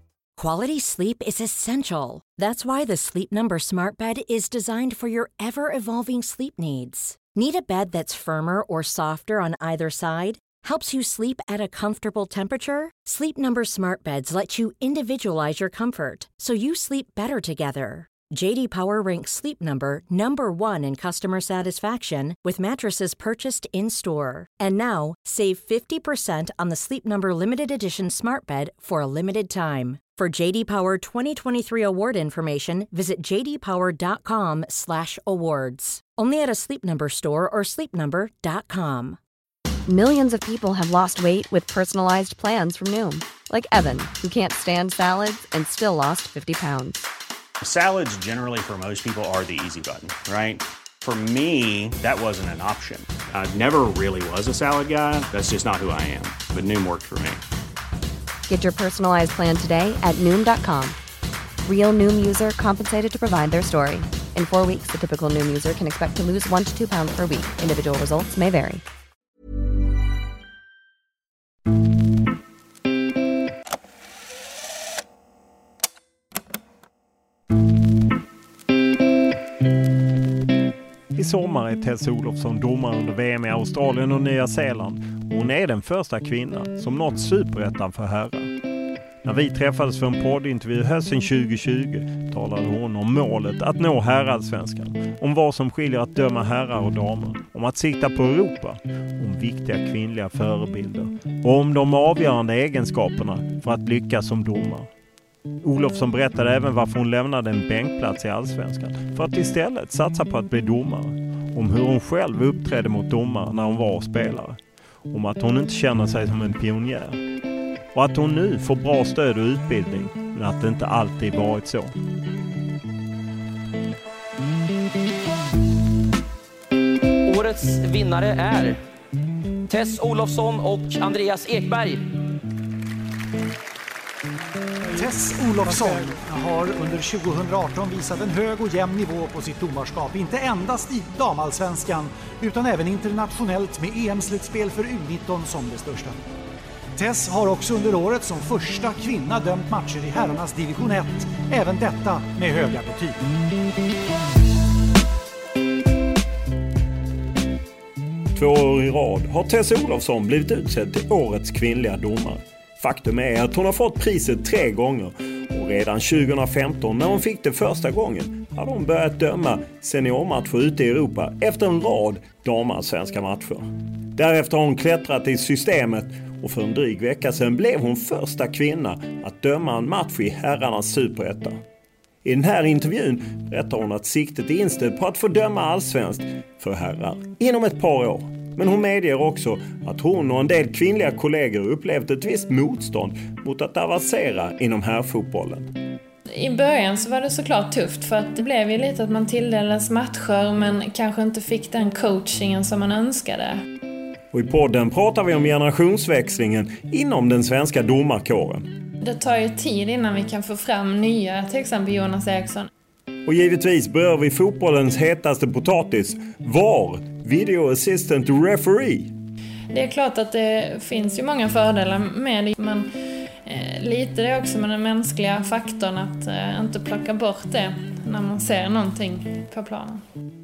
Quality sleep is essential. That's why the Sleep Number Smart Bed is designed for your ever evolving sleep needs. Need a bed that's firmer or softer on either side? Helps you sleep at a comfortable temperature? Sleep Number Smart Beds let you individualize your comfort so you sleep better together. JD Power ranks Sleep Number number 1 in customer satisfaction with mattresses purchased in-store. And now, save 50% on the Sleep Number limited edition Smart Bed for a limited time. For JD Power 2023 award information, visit jdpower.com/awards. Only at a Sleep Number store or sleepnumber.com. Millions of people have lost weight with personalized plans from Noom, like Evan, who can't stand salads and still lost 50 pounds. Salads, generally, for most people, are the easy button, right? For me, that wasn't an option. I never really was a salad guy. That's just not who I am. But Noom worked for me. Get your personalized plan today at Noom.com. Real Noom user compensated to provide their story. In four weeks, the typical Noom user can expect to lose one to two pounds per week. Individual results may vary. Sommar är Tess Olofsson domare under VM i Australien och Nya Zeeland. Hon är den första kvinnan som nått superettan för herrar. När vi träffades för en poddintervju hösten 2020 talade hon om målet att nå herrallsvenskan, om vad som skiljer att döma herrar och damer, om att sikta på Europa, om viktiga kvinnliga förebilder och om de avgörande egenskaperna för att lyckas som domare. Olofsson berättade även varför hon lämnade en bänkplats i Allsvenskan för att istället satsa på att bli domare. Om hur hon själv uppträdde mot domare när hon var spelare. Om att hon inte känner sig som en pionjär. Och att hon nu får bra stöd och utbildning, men att det inte alltid varit så. Årets vinnare är Tess Olofsson och Andreas Ekberg. Tess Olofsson har under 2018 visat en hög och jämn nivå på sitt domarskap, inte endast i damallsvenskan utan även internationellt med EM-slutspel för U19 som det största. Tess har också under året som första kvinna dömt matcher i herrarnas division 1, även detta med höga betyg. Två år i rad har Tess Olofsson blivit utsedd till årets kvinnliga domare. Faktum är att hon har fått priset tre gånger och redan 2015 när hon fick det första gången hade hon börjat döma seniormatcher ute i Europa efter en rad damallsvenska matcher. Därefter har hon klättrat i systemet och för en dryg vecka sedan blev hon första kvinna att döma en match i herrarnas superetta. I den här intervjun berättar hon att siktet är inställt på att få döma allsvenskt för herrar inom ett par år. Men hon medger också att hon och en del kvinnliga kollegor upplevt ett visst motstånd mot att avancera inom herrfotbollen. I början så var det såklart tufft för att det blev ju lite att man tilldelades matcher men kanske inte fick den coachingen som man önskade. Och i podden pratar vi om generationsväxlingen inom den svenska domarkåren. Det tar ju tid innan vi kan få fram nya, till exempel Jonas Eriksson. Och givetvis berör vi fotbollens hetaste potatis, VAR, Video Assistant Referee. Det är klart att det finns ju många fördelar med det, men eh, lite det också med den mänskliga faktorn att eh, inte plocka bort det när man ser någonting på planen.